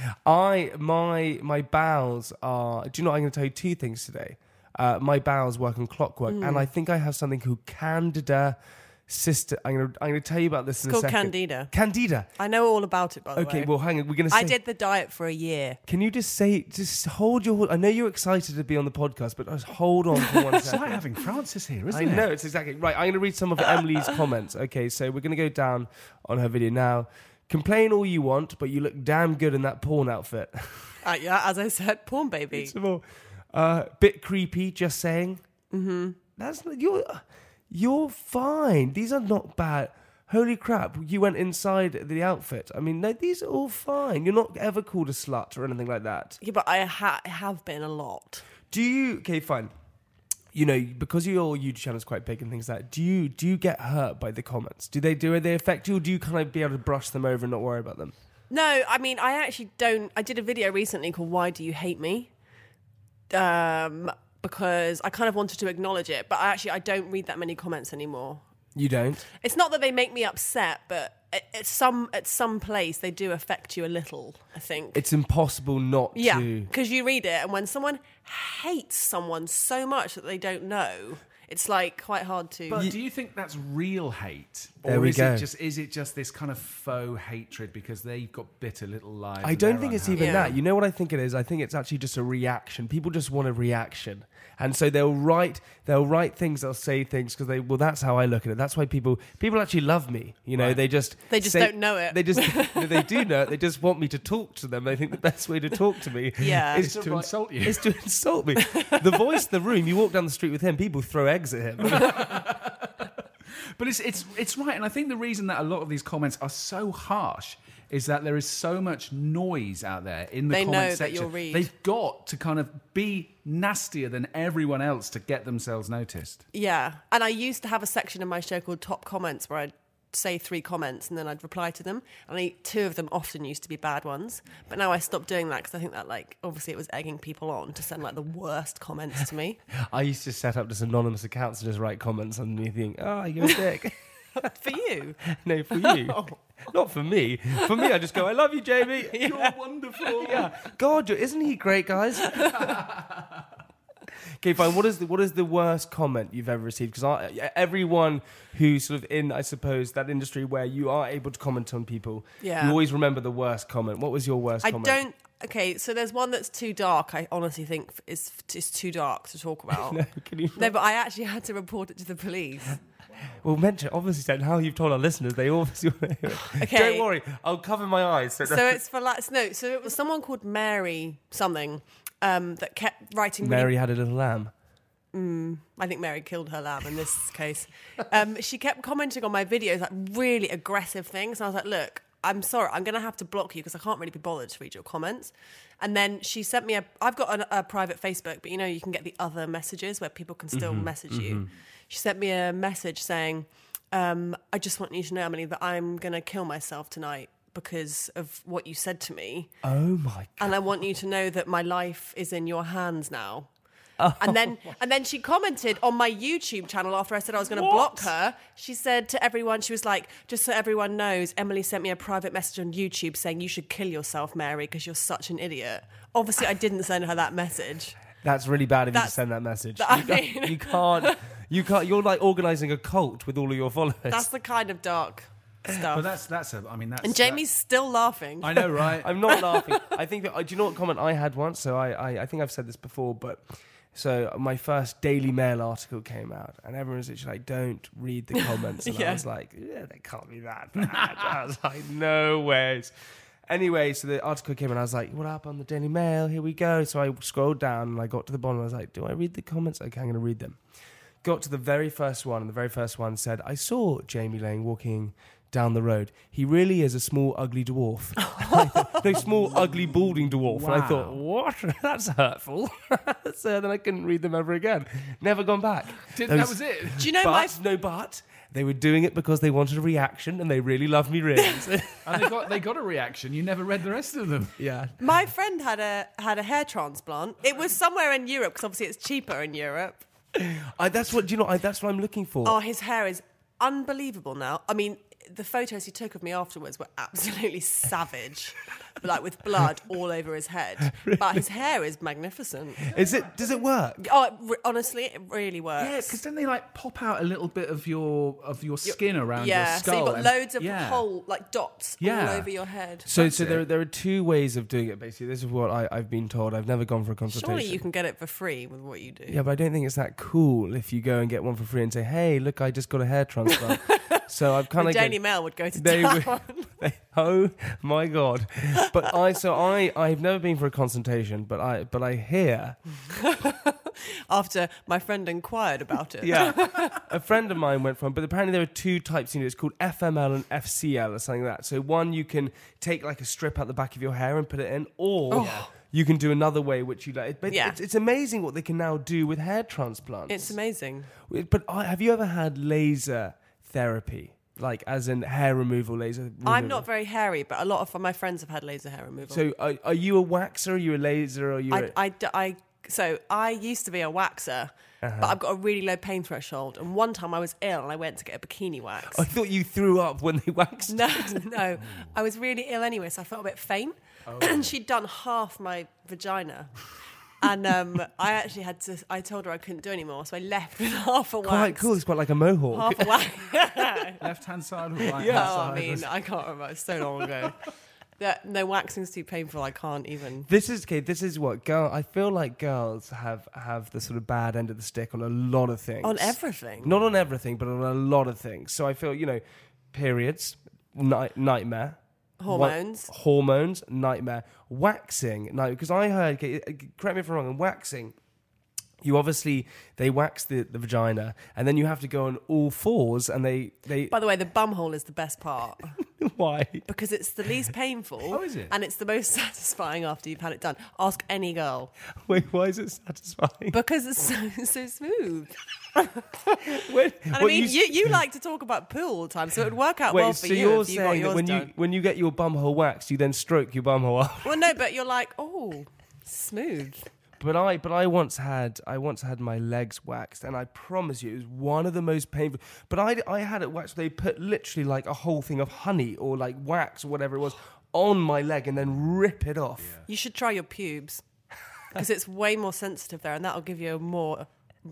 I my my bowels are. Do you know? what? I'm going to tell you two things today. Uh, my bowels work on clockwork, Mm. and I think I have something called Candida sister. I'm going to I'm going to tell you about this in called a second. Candida. Candida. I know all about it by Oh, the way. Okay, well, hang on. We're going to. I did the diet for a year. Can you just say? Just hold your. I know you're excited to be on the podcast, but just hold on for one It's like second. having Francis here, isn't I it? know it's exactly right. I'm going to read some of Emily's comments. Okay, so we're going to go down on her video now. Complain all you want, but you look damn good in that porn outfit. Uh, yeah, as I said, porn baby. Some more. Uh, bit creepy, just saying. Mm-hmm. That's not, you're you're fine. These are not bad. Holy crap! You went inside the outfit. I mean, no, these are all fine. You're not ever called a slut or anything like that. Yeah, but I ha- have been a lot. Do you? Okay, fine. You know, because your YouTube channel is quite big and things like that. Do you do you get hurt by the comments? Do they do they affect you, or do you kind of be able to brush them over and not worry about them? No, I mean, I actually don't. I did a video recently called "Why Do You Hate Me," um, because I kind of wanted to acknowledge it, but I actually I don't read that many comments anymore. You don't. It's not that they make me upset, but at, at some at some place they do affect you a little. I think. It's impossible not yeah, to. because you read it, and when someone hates someone so much that they don't know, it's like quite hard to. But do you think that's real hate? There or we is go. It just, is it just this kind of faux hatred because they've got bitter little lives? I and don't they're think it's unhappy? even Yeah. that. You know what I think it is? I think it's actually just a reaction. People just want a reaction. And so they'll write they'll write things, they'll say things because they well that's how I look at it. That's why people people actually love me. You know, they just They just say- don't know it. They just they do know it. They just want me to talk to them. They think the best way to talk to me Yeah. is Is to write- insult you. Is to insult me. The voice, the room, you walk down the street with him, people throw eggs at him. But it's it's it's right, and I think the reason that a lot of these comments are so harsh is that there is so much noise out there in the They comment know that section. you'll read. They've got to kind of be nastier than everyone else to get themselves noticed. Yeah. And I used to have a section in my show called Top Comments where I'd say three comments and then I'd reply to them. And I, two of them often used to be bad ones. But now I stopped doing that because I think that, like, obviously it was egging people on to send, like, the worst comments to me. I used to set up just anonymous accounts and just write comments underneath think, oh, you're a dick. For you. No, for you. Not for me. For me, I just go, I love you, Jamie. You're wonderful. Yeah. God, you're- isn't he great, guys? okay, fine. What is the what is the worst comment you've ever received? Because everyone who's sort of in, I suppose, that industry where you are able to comment on people, Yeah. you always remember the worst comment. What was your worst I comment? don't. Okay, so there's one that's too dark. I honestly think is is too dark to talk about. no, Can you but I actually had to report it to the police. Well, mention obviously so now you've told our listeners they obviously want to hear it. Okay. Don't worry, I'll cover my eyes. So, so it's for like no. So it was someone called Mary something um, that kept writing. really Mary had a little lamb. I think Mary killed her lamb in this case. Um, she kept commenting on my videos, like really aggressive things. And I was like, look, I'm sorry, I'm going to have to block you because I can't really be bothered to read your comments. And then she sent me a, I've got an, a private Facebook, but you know, you can get the other messages where people can still message you. She sent me a message saying, um, I just want you to know, Emily, that I'm going to kill myself tonight because of what you said to me Oh my god. and I want you to know that my life is in your hands now. Oh. And then, and then she commented on my YouTube channel after I said I was going to block her. She said to everyone, she was like, "Just so everyone knows, Emily sent me a private message on YouTube saying you should kill yourself, Mary, because you're such an idiot." Obviously, I didn't send her that message. That's really bad if you That's- send that message. I you, can't, mean- you can't. You can't. You're like organising a cult with all of your followers. That's the kind of dark But stuff. Oh, that's that's a. I mean that's. and Jamie's still laughing. that- I know, right? I'm not laughing. I think. That, uh, do you know what comment I had once? So I, I, I think I've said this before, but so my first Daily Mail article came out, and everyone was literally like, "Don't read the comments." And I Yeah. was like, "Yeah, they can't be that bad." I was like, "No ways." Anyway, so the article came and I was like, "What up on the Daily Mail? Here we go." So I scrolled down and I got to the bottom. And I was like, "Do I read the comments? Okay, I'm going to read them." got to the very first one, and the very first one said, I saw Jamie Lang walking down the road. He really is a small, ugly dwarf. And I thought, no, small, ugly, balding dwarf. And I thought, what? That's hurtful. so then I couldn't read them ever again. Never gone back. Did- that was it. Do you know but, my No, but they were doing it because they wanted a reaction and they really loved me really. So- And they got they got a reaction. You never read the rest of them. yeah. my friend had a had a hair transplant? It was somewhere in Europe because obviously it's cheaper in Europe. I, that's what, do you know, I, that's what I'm looking for. Oh, his hair is unbelievable now. I mean, the photos he took of me afterwards were absolutely savage, like with blood all over his head. But his hair is magnificent. Is it, does it work? Oh, it re- honestly, it really works. Yeah, because then they like pop out a little bit of your of your skin around Yeah, your skull. so you've got and- loads of Yeah. hole, like dots Yeah. all over your head. So, so it. there, there are two ways of doing it. Basically, this is what I, I've been told. I've never gone for a consultation. Surely you can get it for free with what you do. Yeah, but I don't think it's that cool if you go and get one for free and say, "Hey, look, I just got a hair transplant." so I've kind the of Daily Mail would go to They town. would- They- oh my god! But I so I I've never been for a consultation, but I but I hear after my friend inquired about it. yeah a friend of mine went from. But apparently there are two types. You know, it's called FML and FCL or something like that. So one you can take like a strip out the back of your hair and put it in, or. You can do another way, which you like. But Oh. Yeah. it's, it's amazing what they can now do with hair transplants. It's amazing. Wait, But I, have you ever had laser therapy, like as in hair removal laser? I'm removal? not very hairy, but a lot of my friends have had laser hair removal. So are, are you a waxer? Are you a laser? Are you? I, a- I d- I- so I used to be a waxer, Uh-huh. but I've got a really low pain threshold. And one time I was ill and I went to get a bikini wax. I thought you threw up when they waxed. no, no, Hmm. I Oh. was really ill anyway, so I felt a bit faint. and she'd done half my vagina. And um, I actually had to, I told her I couldn't do anymore, so I left with half a wax. Quite cool. It's quite like a mohawk. Half a wax. Left hand side or right Oh, hand I side? mean, I can't remember. It's so long ago. That, no, waxing's too painful. I can't even. This is okay. This is what girl. I feel like girls have have the sort of bad end of the stick on a lot of things. On everything. Not on everything, but on a lot of things. So I feel you know, periods, night, nightmare. Hormones. Wa- hormones, nightmare. Waxing, nightmare. Because I heard. okay, uh, Correct me if I'm wrong. And waxing. You obviously they wax the, the vagina, and then you have to go on all fours, and they they By the way, the bum hole is the best part why because it's the least painful. Oh, is it? And it's the most satisfying after you've had it done. Ask any girl wait why is it satisfying? because it's so, so smooth. When- And I what mean, s- you, you like to talk about poo all the time, so it would work out Wait, well for so you are if you got saying yours that when done. you when you get your bumhole waxed, you then stroke your bumhole up. Well, no, but you're like, oh, smooth. But I but I once had I once had my legs waxed, and I promise you, it was one of the most painful. But I I had it waxed. They put literally like a whole thing of honey or like wax or whatever it was on my leg, and then rip it off. You should try your pubes because it's way more sensitive there, and that'll give you a more